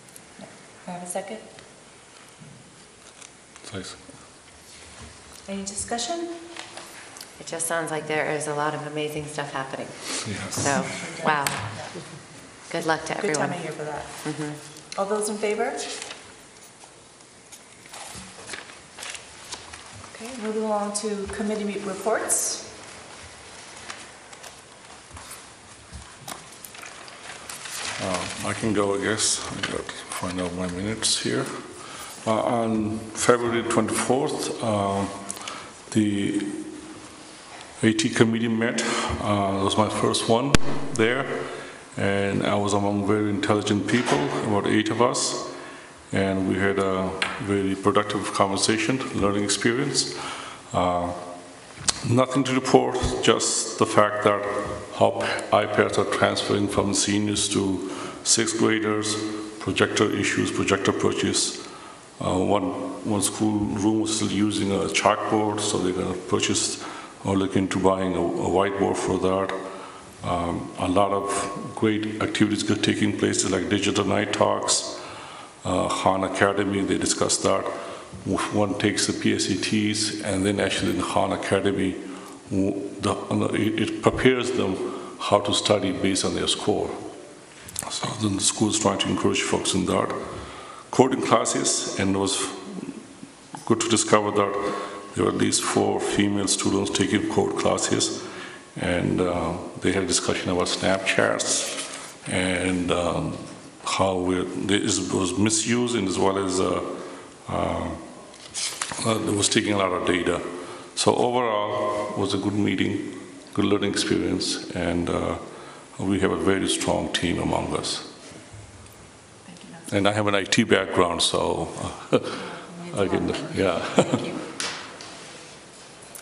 I have a second? Thanks. Any discussion? It just sounds like there is a lot of amazing stuff happening. Yes. So, wow. Good luck to everyone. Good time of year for that. Mhm. All those in favor? Okay, moving along to committee reports. Uh, I can go, I guess. I got to find out my minutes here. Uh, On February 24th, uh, the AT committee met. Uh, It was my first one there, and I was among very intelligent people, about eight of us, and we had a very productive conversation, learning experience. Uh, Nothing to report, just the fact that how iPads are transferring from seniors to sixth graders, projector issues, projector purchase. Uh, One, one school room was still using a chalkboard, so they're going to purchase or look into buying a a whiteboard for that. Um, A lot of great activities taking place, like digital night talks, uh, Khan Academy, they discussed that. One takes the PSATs, and then actually in Khan Academy, the, it prepares them how to study based on their score. So then the school's trying to encourage folks in that. Coding classes, and it was good to discover that there were at least four female students taking code classes, and uh, they had a discussion about Snapchats and um, how we're- was misused and as well as uh, uh, uh, it was taking a lot of data. So overall, it was a good meeting, good learning experience, and uh, we have a very strong team among us. And I have an IT background, so I can, yeah.